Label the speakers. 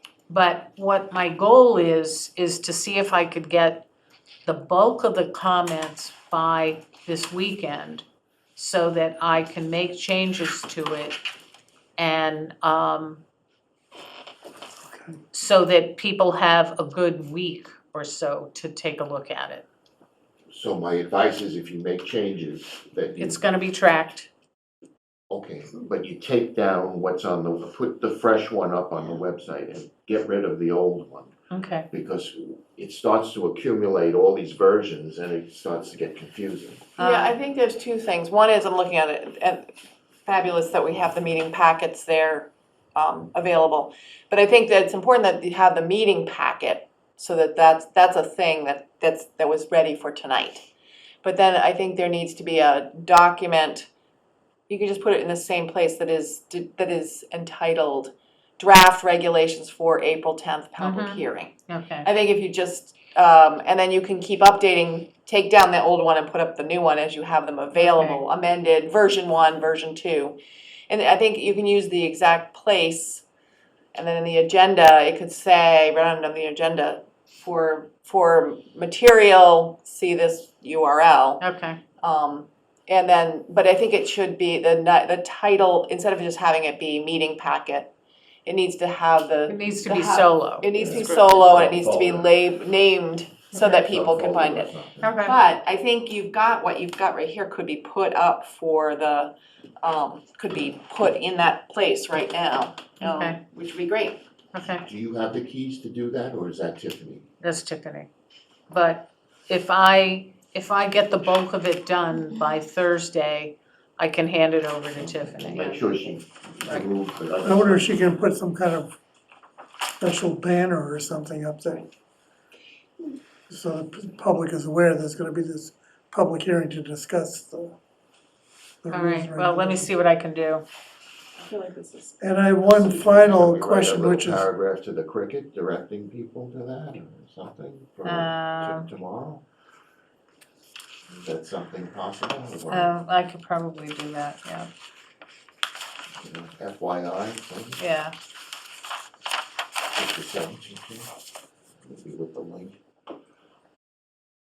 Speaker 1: But what my goal is, is to see if I could get the bulk of the comments by this weekend so that I can make changes to it and, um, so that people have a good week or so to take a look at it.
Speaker 2: So my advice is if you make changes, that you,
Speaker 1: It's gonna be tracked,
Speaker 2: okay, but you take down what's on the, put the fresh one up on the website and get rid of the old one.
Speaker 1: okay.
Speaker 2: Because it starts to accumulate all these versions and it starts to get confusing.
Speaker 3: Yeah, I
Speaker 1: Um,
Speaker 3: think there's two things. One is I'm looking at it, and fabulous that we have the meeting packets there um, available. But I think that it's important that you have the meeting packet so that that's, that's a thing that, that's, that was ready for tonight. But then I think there needs to be a document, you could just put it in the same place that is, that is entitled draft regulations for April tenth public
Speaker 1: Mhm.
Speaker 3: hearing.
Speaker 1: Okay,
Speaker 3: I think if you just, um, and then you can keep updating, take down the old one and put up the new one as you have them available, amended, version one, version two. And I think you can use the exact place, and then in the agenda, it could say, right under the agenda, for, for material, see this URL.
Speaker 1: okay,
Speaker 3: Um, and then, but I think it should be the, ni- the title, instead of just having it be meeting packet, it needs to have the
Speaker 1: it needs to
Speaker 3: The
Speaker 1: be
Speaker 3: ho-
Speaker 1: solo.
Speaker 3: it needs to be
Speaker 2: Descriptive.
Speaker 3: solo and it needs to be
Speaker 2: Folder.
Speaker 3: lab, named so that people can find it.
Speaker 1: Okay.
Speaker 3: But I think you've got, what you've got right here could be put up for the, um, could be put in that place right now. um,
Speaker 1: Okay.
Speaker 3: Which would be great.
Speaker 1: Okay,
Speaker 2: Do you have the keys to do that or is that Tiffany?
Speaker 1: that's Tiffany. But if I, if I get the bulk of it done by Thursday, I can hand it over to Tiffany.
Speaker 2: Make sure she removed the
Speaker 4: I wonder if she can put some kind of special banner or something up there. So the p- public is aware there's gonna be this public hearing to discuss the. the
Speaker 1: All
Speaker 4: rules
Speaker 1: right,
Speaker 4: and
Speaker 1: well, let me see what I can do.
Speaker 3: I feel like this is.
Speaker 4: And I have one
Speaker 2: Can we
Speaker 4: final
Speaker 2: write a
Speaker 4: question,
Speaker 2: little
Speaker 4: which is,
Speaker 2: Paragraph to the cricket directing people to that or something for to-
Speaker 1: Um,
Speaker 2: tomorrow? Is that something possible? Or,
Speaker 1: uh, I could probably do that, yeah,
Speaker 2: you know, FYI, something,
Speaker 1: yeah.
Speaker 2: just to send it to you. Maybe with the link.